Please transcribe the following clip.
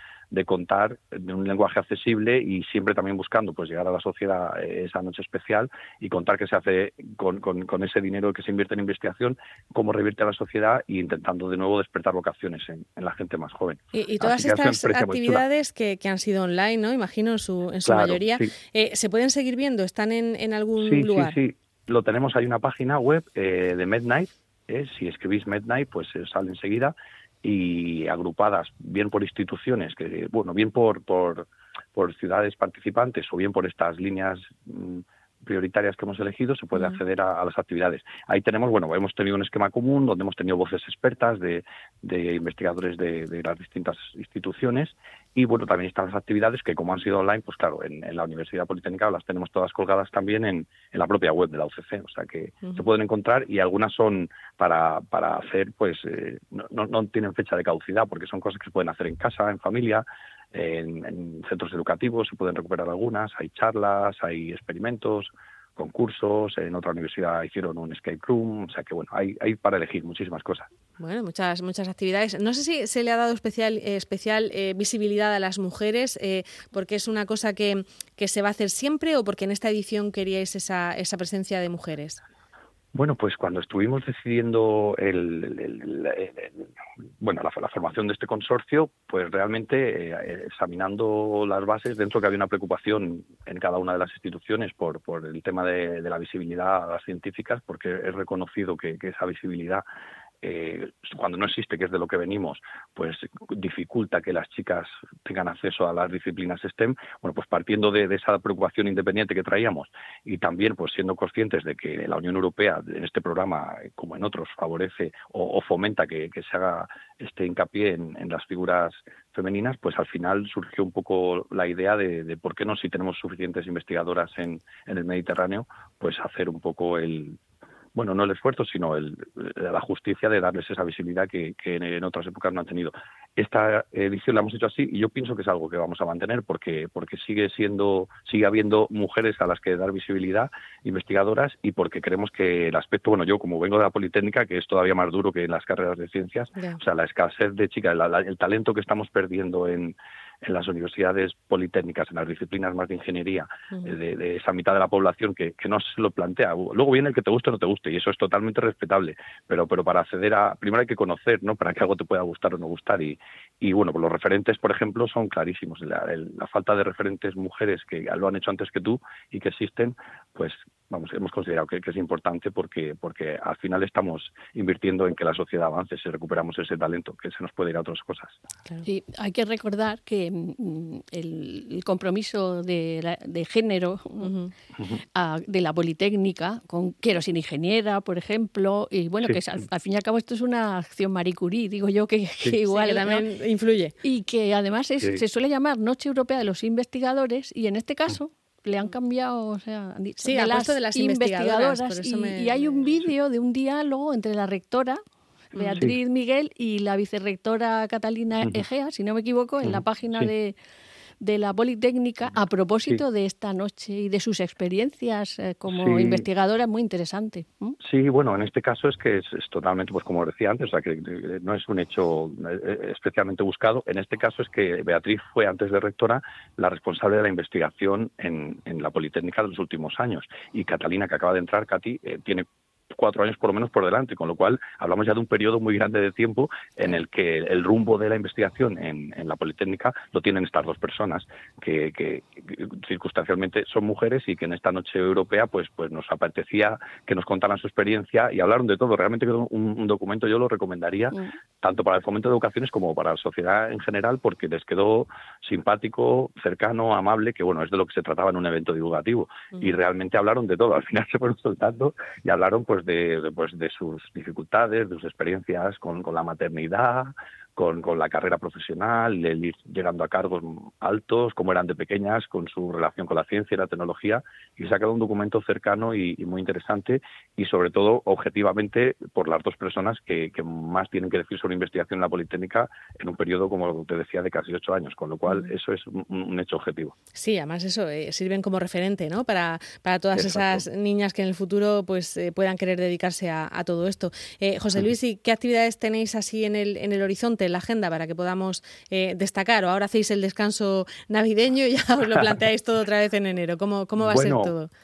de contar de un lenguaje accesible y siempre también buscando pues llegar a la sociedad eh, esa noche especial y contar qué se hace con, con, ese dinero que se invierte en investigación, cómo revierte a la sociedad e intentando de nuevo despertar vocaciones en, la gente más joven. Y, todas estas actividades que, que, han sido online, ¿no? Imagino en su, en su mayoría, eh, ¿se pueden seguir viendo? ¿Están en, en algún lugar? Sí, sí, lo tenemos, hay una página web eh, de Midnight, si escribís Midnight pues sale enseguida y agrupadas bien por instituciones, que bueno, bien por, por, por ciudades participantes o bien por estas líneas mm, prioritarias que hemos elegido se puede acceder a, las actividades. Ahí tenemos, bueno, hemos tenido un esquema común donde hemos tenido voces expertas de, de investigadores de, las distintas instituciones y, bueno, también están las actividades que, como han sido online, pues claro, en, la Universidad Politécnica las tenemos todas colgadas también en, en la propia web de la UCC, o sea que se pueden encontrar y algunas son para, para hacer, pues, eh, no, no, no tienen fecha de caducidad porque son cosas que se pueden hacer en casa, en familia, en, centros educativos se pueden recuperar algunas, hay charlas, hay experimentos, concursos, en otra universidad hicieron un escape room, o sea que bueno, hay, hay para elegir muchísimas cosas. Bueno, muchas muchas actividades. No sé si se le ha dado especial eh, especial eh, visibilidad a las mujeres, eh, porque es una cosa que, que se va a hacer siempre o porque en esta edición queríais esa, esa presencia de mujeres. Bueno, pues cuando estuvimos decidiendo el, bueno, la, formación de este consorcio, pues realmente eh, examinando las bases, dentro que había una preocupación en cada una de las instituciones por, por el tema de, la visibilidad a las científicas, porque es reconocido que esa visibilidad eh, cuando no existe, que es de lo que venimos, pues dificulta que las chicas tengan acceso a las disciplinas STEM, bueno, pues partiendo de, esa preocupación independiente que traíamos y también pues siendo conscientes de que la Unión Europea en este programa, como en otros, favorece o, fomenta que, se haga este hincapié en, las figuras femeninas, pues al final surgió un poco la idea de, por qué no, si tenemos suficientes investigadoras en el Mediterráneo, pues hacer un poco el, bueno, no el esfuerzo, sino el, la justicia de darles esa visibilidad que, en otras épocas no han tenido. Esta edición la hemos hecho así y yo pienso que es algo que vamos a mantener porque, porque sigue siendo, sigue habiendo mujeres a las que dar visibilidad, investigadoras, y porque creemos que el aspecto, bueno, yo como vengo de la Politécnica, que es todavía más duro que en las carreras de ciencias, o sea, la escasez de chicas, el talento que estamos perdiendo en, en las universidades politécnicas, en las disciplinas más de ingeniería, eh, de, esa mitad de la población que, no se lo plantea. Luego viene el que te guste o no te guste, y eso es totalmente respetable, pero, pero para acceder a, primero hay que conocer, ¿no? Para que algo te pueda gustar o no gustar, y, y bueno, pues los referentes, por ejemplo, son clarísimos. La, la falta de referentes mujeres que lo han hecho antes que tú y que existen, pues vamos, hemos considerado que, es importante porque, porque al final estamos invirtiendo en que la sociedad avance si recuperamos ese talento, que se nos puede ir a otras cosas. Sí, hay que recordar que mm, el, compromiso de, de género de la Politécnica, con quiero ser ingeniera, por ejemplo, y bueno, que al, fin y al cabo esto es una acción Marie Curie, digo yo que, igual también influye. Y que además se suele llamar Noche Europea de los Investigadores y en este caso le han cambiado, o sea, han dicho, de, las de las investigadoras. y, hay un vídeo de un diálogo entre la rectora Beatriz Miguel y la vicerrectora Catalina Egea, si no me equivoco, en la página de, de la Politécnica a propósito de esta noche y de sus experiencias eh, como investigadora muy interesante. Sí, bueno, en este caso es que es, totalmente, pues como decía antes, o sea, que no es un hecho eh, especialmente buscado. En este caso es que Beatriz fue antes de rectora la responsable de la investigación en, en la Politécnica de los últimos años y Catalina, que acaba de entrar, Katy, eh, tiene cuatro años por lo menos por delante, con lo cual hablamos ya de un periodo muy grande de tiempo en el que el rumbo de la investigación en, la Politécnica lo tienen estas dos personas, que, circunstancialmente son mujeres y que en esta noche europea pues, pues nos apetecía que nos contaran su experiencia y hablaron de todo. Realmente un, un documento yo lo recomendaría tanto para el fomento de educaciones como para la sociedad en general porque les quedó simpático, cercano, amable, que bueno, es de lo que se trataba en un evento divulgativo. Y realmente hablaron de todo. Al final se fueron soltando y hablaron pues de, pues, de sus dificultades, de sus experiencias con, con la maternidad, con, con, la carrera profesional, el ir llegando a cargos altos, como eran de pequeñas, con su relación con la ciencia y la tecnología, y se ha quedado un documento cercano y, muy interesante, y sobre todo objetivamente por las dos personas que, que, más tienen que decir sobre investigación en la Politécnica en un periodo, como te decía, de casi ocho años, con lo cual eso es un, hecho objetivo. Sí, además eso eh, sirven como referente ¿no? para, para todas esas niñas que en el futuro pues eh, puedan querer dedicarse a, todo esto. Eh, José Luis, ¿y qué actividades tenéis así en el, en el horizonte? La agenda para que podamos eh, destacar? ¿O ahora hacéis el descanso navideño y ya os lo planteáis todo otra vez en enero? ¿Cómo, cómo va a ser todo?